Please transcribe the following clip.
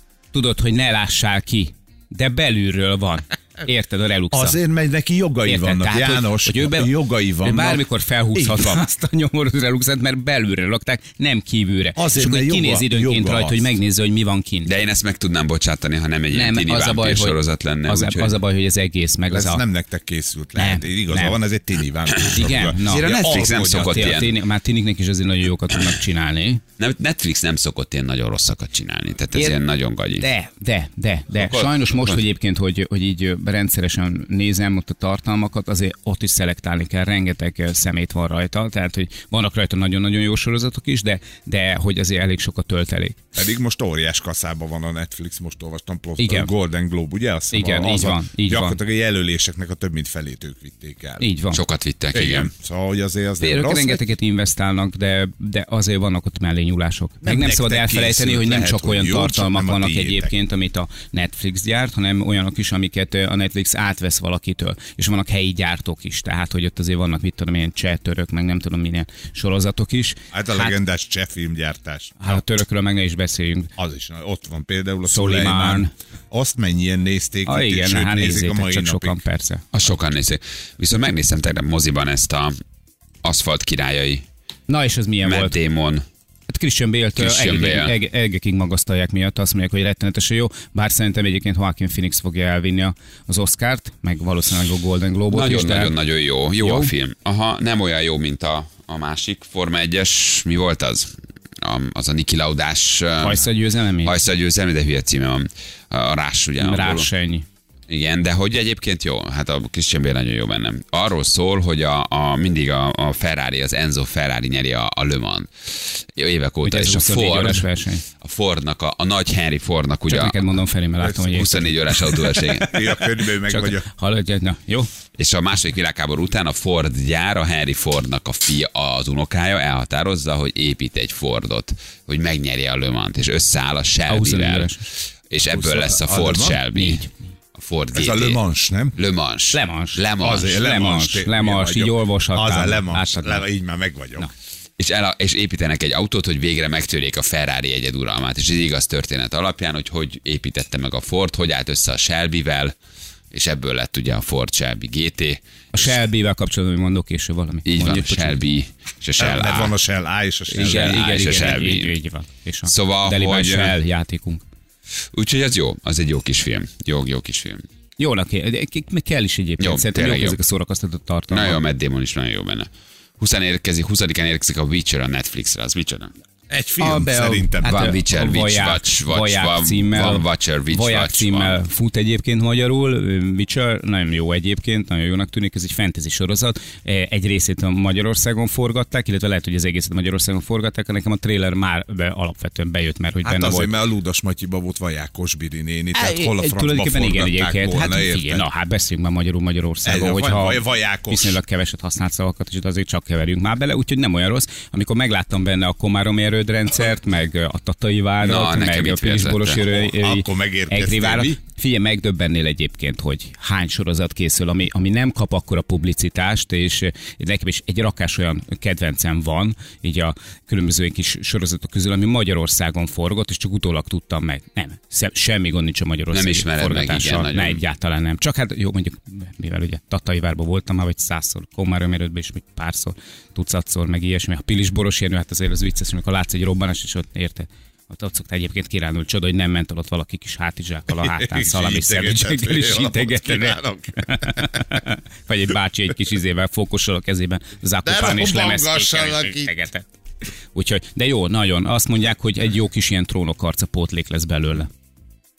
Tudod, hogy ne lássál ki, de belülről van. Érted a reluxa? Azért, mert neki jogai Érted? vannak, Tehát, János, hogy, hogy ő be, jogai ő vannak. Bármikor felhúzhatva Így van. azt a nyomorú reluxát, mert belülről lakták, nem kívülre. Azért, és akkor mert kinéz joga- időnként joga rajta, hogy az. megnézze, hogy mi van kint. De én ezt meg tudnám bocsátani, ha nem egy ilyen nem, tini az a baj, vámpír hogy sorozat lenne. Az, a, úgyhogy- az a baj, hogy az egész, meg Ez az a... nem nektek készült, lehet. Nem, Igaza nem. Hát, van, ez egy tini vámpír. Igen, na. Azért a Ja, Netflix nem alkotja, szokott té- ilyen. téni- Már tiniknek is azért nagyon jókat tudnak csinálni. Nem, Netflix nem szokott ilyen nagyon rosszakat csinálni, tehát ez Én- ilyen nagyon gagyi. De, de, de, de. Akkor- Sajnos most akkor- hogy egyébként, hogy, hogy így ö, rendszeresen nézem ott a tartalmakat, azért ott is szelektálni kell, rengeteg ö, szemét van rajta, tehát hogy vannak rajta nagyon-nagyon jó sorozatok is, de, de hogy azért elég sok a töltelék. Pedig most óriás kaszában van a Netflix, most olvastam pont Igen. a Golden Globe, ugye? Azt hiszem, Igen, a- az így a- van, így van. Gyakorlatilag a jelöléseknek a több mint felét ők vitték el. Így van. Sokat vittek, igen. Igen. Szóval, hogy azért az nem Ők rossz. rengeteget investálnak, de, de azért vannak ott mellé nyúlások. Meg nem nektek szabad elfelejteni, készült, hogy nem lehet, csak hogy olyan jó, csak tartalmak nem a vannak tiétek. egyébként, amit a Netflix gyárt, hanem olyanok is, amiket ö, a Netflix átvesz valakitől. És vannak helyi gyártók is, tehát hogy ott azért vannak, mit tudom, ilyen csehtörök, meg nem tudom, milyen sorozatok is. Hát a legendás cseh filmgyártás. hát a törökről meg ne is beszéljünk. Az is, nagy. ott van például a Szolymán. Szolymán. Azt mennyien nézték, Ah, itt, igen, sőt, hát nézik a nézzétek, mai csak napig. sokan persze. Azt sokan nézik. Viszont megnéztem tegnap moziban ezt a Aszfalt királyai, Na és ez milyen Matt volt? Damon. Hát Christian Bale-t Christian egekig- Bale. ege- egekig magasztalják miatt, azt mondják, hogy rettenetesen jó, bár szerintem egyébként Joaquin Phoenix fogja elvinni a- az Oscar-t, meg valószínűleg a Golden Globe-ot is. de- Nagyon-nagyon-nagyon jó. jó. Jó a film. Aha, nem olyan jó, mint a, a másik Forma 1-es. Mi volt az? A, az a Niki Laudás... ö, Hajsza győzelemi? Hajsza győzelmi, de hülye címe van. A Rás, ugye? angolul. Rás ennyi. Igen, de hogy egyébként jó, hát a Christian Bale nagyon jó bennem. Arról szól, hogy a, a mindig a, a Ferrari, az Enzo Ferrari nyeri a, a Le Mans. Évek óta, Ugye ez és a 24 Ford, órás verseny. a Fordnak, a, a nagy Henry Fordnak ugye Csak a neked mondom felé, mert látom, hogy 24 órás autóverseny. Én a könyvből meg vagyok. csak haladjad, na jó. És a második világháború után a Ford gyár, a Henry Fordnak a fia, az unokája elhatározza, hogy épít egy Fordot, hogy megnyerje a Le Mans-t, és összeáll a 24 Shelby-vel. órás. És ebből Húsz- lesz a a Ford Le Mans? Shelby. A Ford GT. Ez a Le Mans, nem? Le Mans. Le Mans. Le Mans. Azért, Le Lemans, Mans, té- Lemans, mi vagyok. így olvashattál. Az a Le Mans, Láttad Le- már. így már meg vagyok. és, el, és építenek egy autót, hogy végre megtörjék a Ferrari egyeduralmát. És ez igaz történet alapján, hogy hogy építette meg a Ford, hogy állt össze a Shelby-vel, és ebből lett ugye a Ford Shelby GT. A Shelby-vel kapcsolatban mondok később valami. Így van, a Shelby és a Shell Mert A. van a Shell A és a Shell Igen. B. Shell A és a Shell B. így, így van. És a Szóval, Deli hogy- hogy... Shell játékunk. Úgyhogy az jó, az egy jó kis film. Jó, jó kis film. Jónak é- de k- meg kell is egyébként. Jó, Jó, Szerintem tényleg jók jó. ezek a szórakoztató Nagyon jó, a tartalmak. Matt Damon is nagyon jó benne. 20 érkezik, 20-án érkezik a Witcher a Netflixre, az micsoda? Egy film szerintem. hát- Hát, Van Witcher, a Witch, Vaják- Watch, Watch, Vaják van- címmel, van Watcher, Witch, Vaják Watch, címmel van. fut egyébként magyarul, Witcher nagyon jó egyébként, nagyon jónak tűnik, ez egy fantasy sorozat. E, Egy részét a Magyarországon forgatták, illetve lehet, hogy az egészet Magyarországon forgatták, nekem a trailer már be, alapvetően bejött, mert hogy hát benne azért, volt. mert a Ludas Matyiba volt Vajákos Biri néni, Hát, tehát hol a egy- francba igen, forgatták egyébként. volna, Hát érted? figyelj, na hát beszéljünk már magyarul Magyarországon, Egy- hogy vaj- ha vaj- vajákos. viszonylag keveset használt szavakat, és azért csak keverjünk már bele, úgyhogy nem olyan rossz. Amikor megláttam benne a Komárom erődrendszert, meg a Tatai Na, várat, nekem meg itt a Pilisboros vérzette. erő- Oh, akkor megérkeztél, Egri várat. mi? Figyelj, megdöbbennél egyébként, hogy hány sorozat készül, ami, ami nem kap akkora publicitást, és nekem is egy rakás olyan kedvencem van, így a különböző ilyen kis sorozatok közül, ami Magyarországon forgott, és csak utólag tudtam meg. Nem, szem- semmi gond nincs a Magyarországon Nem ismered meg, igen, forgatással. nagyon. Ne, egyáltalán nem. Csak hát jó, mondjuk, mivel ugye Tataivárban voltam már, vagy százszor, Komárom erődben is, még párszor, tucatszor, meg ilyesmi. A Pilis Boros Jenő, hát azért az vicces, amikor látsz egy robbanás, és ott érted. Ott, ott szokta egyébként kirándulni csoda, hogy nem ment el ott valaki kis hátizsákkal a hátán, És szalami integetett, szendvicsekkel is hogy jó napot integetett. kívánok. Vagy egy bácsi egy kis izével, fókussal a kezében, zakopán és lemezkékkel robbangassanak is itt. integetett. Úgyhogy, de jó, nagyon. Azt mondják, hogy egy jó kis ilyen trónokarca pótlék lesz belőle.